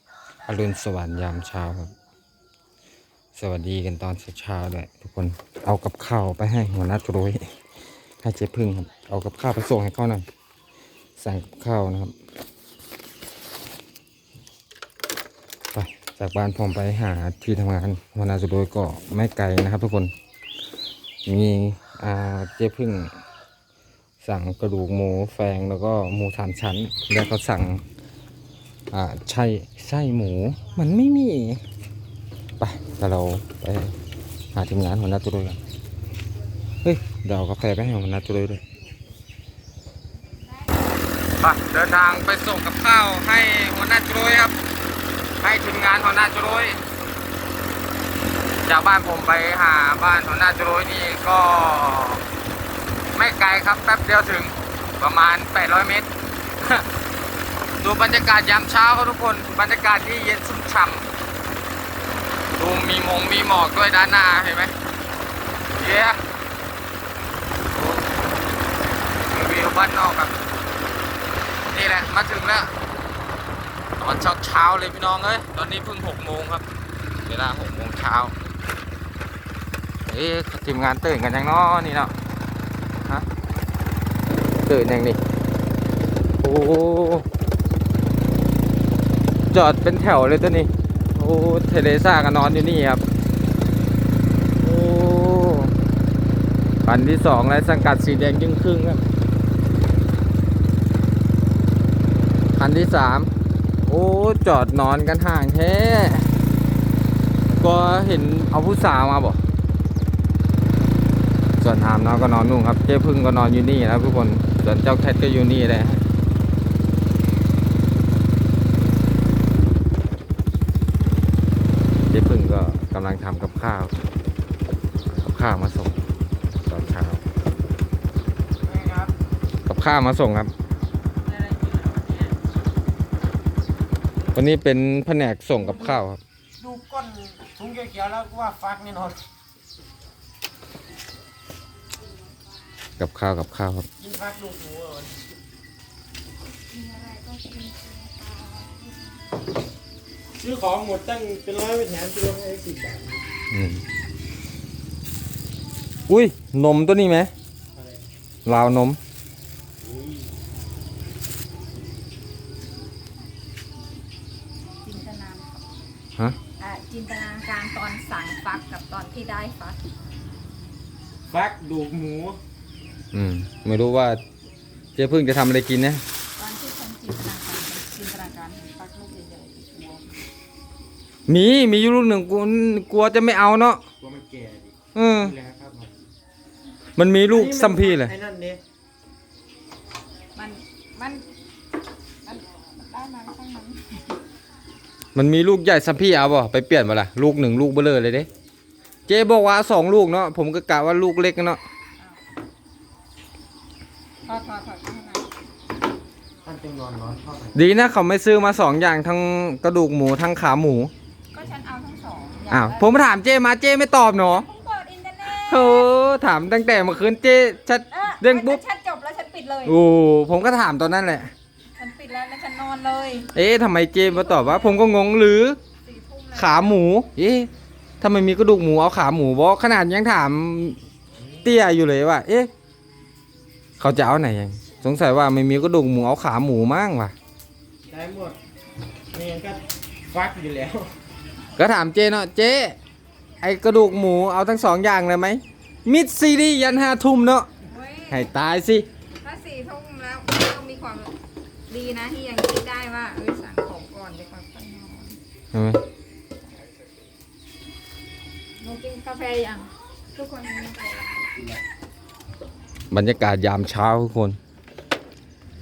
อรุณสวัสดิ์ยามเช้าครับ สวัสดีกันตอนเช้าๆด้วยทุกคนเอากับข้าวไปให้หัวหน้าจุ้ยให้เจ๊พึ่งครับ เอากับข้าวไปส่งให้เขาหน่อยสั่งกับข้าวนะครับไปจากบ้านผมไปหาที่ทำงานหัวหน้าจุ้ยก็ไม่ไกลนะครับ ทุกคน มีเจ๊พึ่ง สั่งกระดูกหมูแฟงแล้วก็หมูสามชั้น แล้วก็สั่ง อ่าไช่ไส้หมูมันไม่มีไปแต่เราไปหาทีมงานหัวหน้าจุเลยกันเฮ้ยเดี๋ยวเอากาแฟไปให้หัวหน้าจุเลยด้วยไปเดินทางไปส่งกับข้าวให้หัวหน้าจุเลยครับ ให้ทีมงานหัวหน้าจุเลยจากบ้านผมไปหาบ้านหัวหน้าจุเลยนี่ก็ ไม่ไกลครับแป๊บเดียวถึงประมาณ 800 เมตร ดูบรรยากาศยามเช้าครับทุกคน บรรยากาศที่เย็นชุ่มฉ่ำดูมีหมงมีหมอกด้วยด้านหน้าเห็นไหมเย้ดูวิวบ้านนอกครับนี่แหละมาถึงแล้วตอนเช้าเช้าเลยพี่น้องเอ้ยตอนนี้เพิ่งหกโมงครับ เวลาหกโมงเช้าเอ๊ะทีมงานตื่นกันยังเนาะนี่เนาะฮะตื่นยังนี่โอ้ จอดเป็นแถวเลยตัวนี้ โอ้เทเลซ่าก็นอนอยู่นี่ครับโอ้คันที่สองแล้วสังกัดสีแดงยิ่งครึ่งครับคันที่สามโอ้จอดนอนกันห่างแท้ก็เห็นเอาผู้สาวมาบอกส่วนอามเนาะก็นอนนู่นครับ เจ๊พึ่งก็นอนอยู่นี่นะทุกคนส่วนเจ้าแคทก็อยู่นี่เลยฮะเจ๊พึ่งก็กำ ลังทำกับข้าวกับข้าวมาส่งตอนเช้ากับข้าวมาส่งครับ วันนี้เป็นแผนกส่งกับข้าวครับ ดูก้นถุงเขียวๆแล้วก็ว่าฟักแน่นอนกับข้าวกับข้าวครับกินฟักลูกหมูเหรอ ซื้อของหมดตั้งเป็นร้อยไปแถมกิโลให้สิบบาทอืมอุ้ยนมตัวนี้ไหมอะไรลาวนม อุ้ยจินตนาฮะ อ่าจินตนาการตอนสั่งฟักกับตอนที่ได้ฟักฟักดูกหมู อืม ไม่รู้ว่าเจ๊พึ่งจะทำอะไรกินนะ ตอนที่ฉันจินตนาการจินตนาการเห็นฟักลูกใหญ่ๆที่ตัว มีมีอยู่ลูกหนึ่งกลัวกลัวจะไม่เอาเนาะกลัวมันแก่ดิเออ นี่แหละครับผมมันมีลูกซัมพีเลยไอ้นั่นเนี่ยมันมันมันมันได้มาข้างมันมันมีลูกใหญ่ซัมพีเอาบ่ไปเปลี่ยนมาละลูกหนึ่งลูกเบลอเลยเด้เจ๊บอกว่าสองลูกเนาะผมก็กะว่าลูกเล็กเนาะทอดทอดทอดข้างในท่านจะนอนนอนเข้าไปดีนะเขาไม่ซื้อมาสองอย่างทั้งกระดูกหมูทั้งขาหมู ก็ฉันเอาทั้งส องย่งอ้าวละผมถามเจ๊มาเจ๊ไม่ตอบเนาะผมเปิดอินเทอร์เน็ตโอ้ถามตั้งแต่เมื่อคืนเจ๊ชัดออเด้งปุ๊บฉันจบแล้วฉันปิดเลยโอ้ผมก็ถามตอนนั้นแหละ ฉันปิดแล้วแล้วฉันนอนเลยเอ๊ะทำไมเจมมาตอบว่า ผมก็งงหรือ สี่ทุ่มแล้วขาหมู เอ๊ะทำไมมีกระดูกหมูเอาขาหมูบอกขนาดยังถามเตี้ยอยู่เลยว่า เอ๊ะ เขาจะเอาไหนยัง สงสัยว่าไม่มีกระดูกหมูเอาขาหมูมั่งว่ะได้หมดนี่ก็ฟักอยู่แล้ว ก็ถามเจเนาะเจ๊ไอกระดูกหมูเอาทั้งสองอย่างเลยไหมมิดซีรีส์ยันห้าทุ่มเนาะเว้ยให้ตายสิ ถ้าสี่ทุ่มแล้วก็มีความดีนะที่ยังคิดได้ว่าเอ้ยสั่งของก่อนดีกว่าค่อยนอนเห็นไหมหนูกินกาแฟยังทุกคนกินกาแฟยังบรรยากาศยามเช้าทุกคน